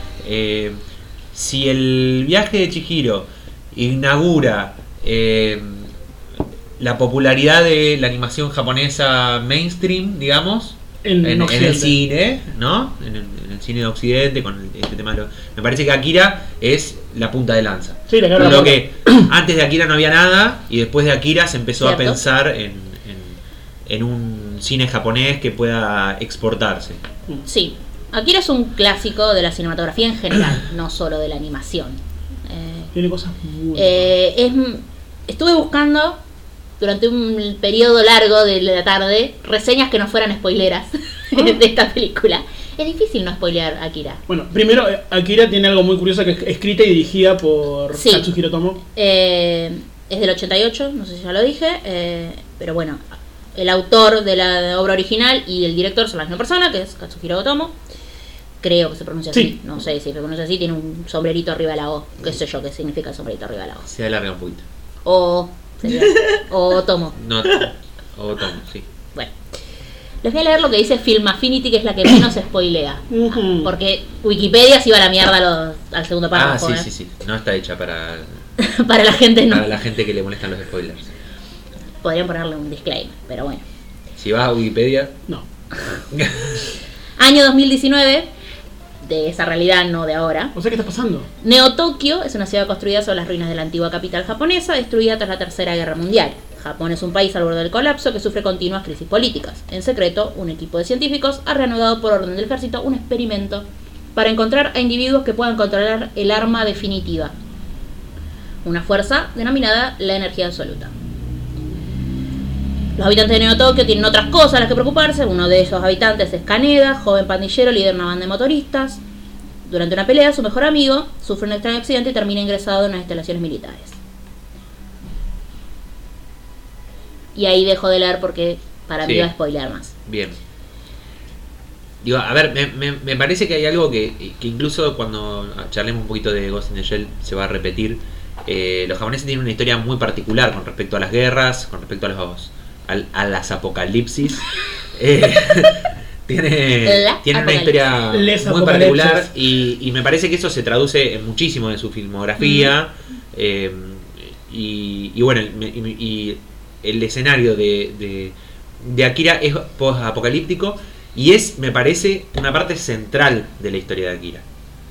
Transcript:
eh, si el viaje de Chihiro inaugura eh, la popularidad de la animación japonesa mainstream, digamos, en, En, en el Occidente. cine, ¿no? En el, en el cine de Occidente, con el- este tema. de lo- me parece que Akira es la punta de lanza. Sí, la cara Lo la que antes de Akira no había nada y después de Akira se empezó a Cierto. pensar en, en- en un cine japonés que pueda exportarse. Mm. Sí, Akira es un clásico de la cinematografía en general, no solo de la animación. Eh, Tiene cosas muy. Eh, es, estuve buscando durante un periodo largo de la tarde reseñas que no fueran spoileras Ah. de esta película. Es difícil no spoilear Akira. Bueno, primero, eh, Akira tiene algo muy curioso que es escrita y dirigida por Sí. Katsuhiro Tomo. Eh, es del 88, no sé si ya lo dije, eh, pero bueno, el autor de la obra original y el director son la misma persona, que es Katsuhiro Otomo. Creo que se pronuncia así, Sí. no sé si se pronuncia así, tiene un sombrerito arriba de la O, qué sé yo qué significa el sombrerito arriba de la O. Se alarga un poquito. O, sería, o Otomo. No, o tomo, sí. Bueno, les voy a leer lo que dice Film Affinity, que es la que menos spoilea. Mm. Ujú. Porque Wikipedia se iba a la mierda a los- al segundo Ah, párrafo. sí, ¿eh? sí, sí. No está hecha para, Para la gente no. para la gente que le molestan los spoilers. Podrían ponerle un disclaimer, pero bueno. Si vas a Wikipedia, No. Año 2019, de esa realidad, no de ahora. O sea, ¿qué está pasando? Neo Tokio es una ciudad construida sobre las ruinas de la antigua capital japonesa, destruida tras la Tercera Guerra Mundial. Japón es un país al borde del colapso que sufre continuas crisis políticas. En secreto, un equipo de científicos ha reanudado por orden del ejército un experimento para encontrar a individuos que puedan controlar el arma definitiva, una fuerza denominada la energía absoluta. Los habitantes de Neo Tokio tienen otras cosas a las que preocuparse. Uno de esos habitantes es Kaneda, joven pandillero, líder de una banda de motoristas. Durante una pelea, su mejor amigo sufre un extraño accidente y termina ingresado en las instalaciones militares. Y ahí dejo de leer porque para Sí. mí va a spoiler más. Bien. Digo, a ver, me, me- me parece que hay algo que, que incluso cuando charlemos un poquito de Ghost in the Shell se va a repetir. Eh, los japoneses tienen una historia muy particular con respecto a las guerras, con respecto a los al- a las apocalipsis. Eh, tiene, La tienen una apocalipsis. historia Les muy apocalipsis. particular y, y me parece que eso se traduce en muchísimo de su filmografía. Eh, y, y bueno, me- y- y el escenario de, de, de Akira es post-apocalíptico y es, me parece, una parte central de la historia de Akira.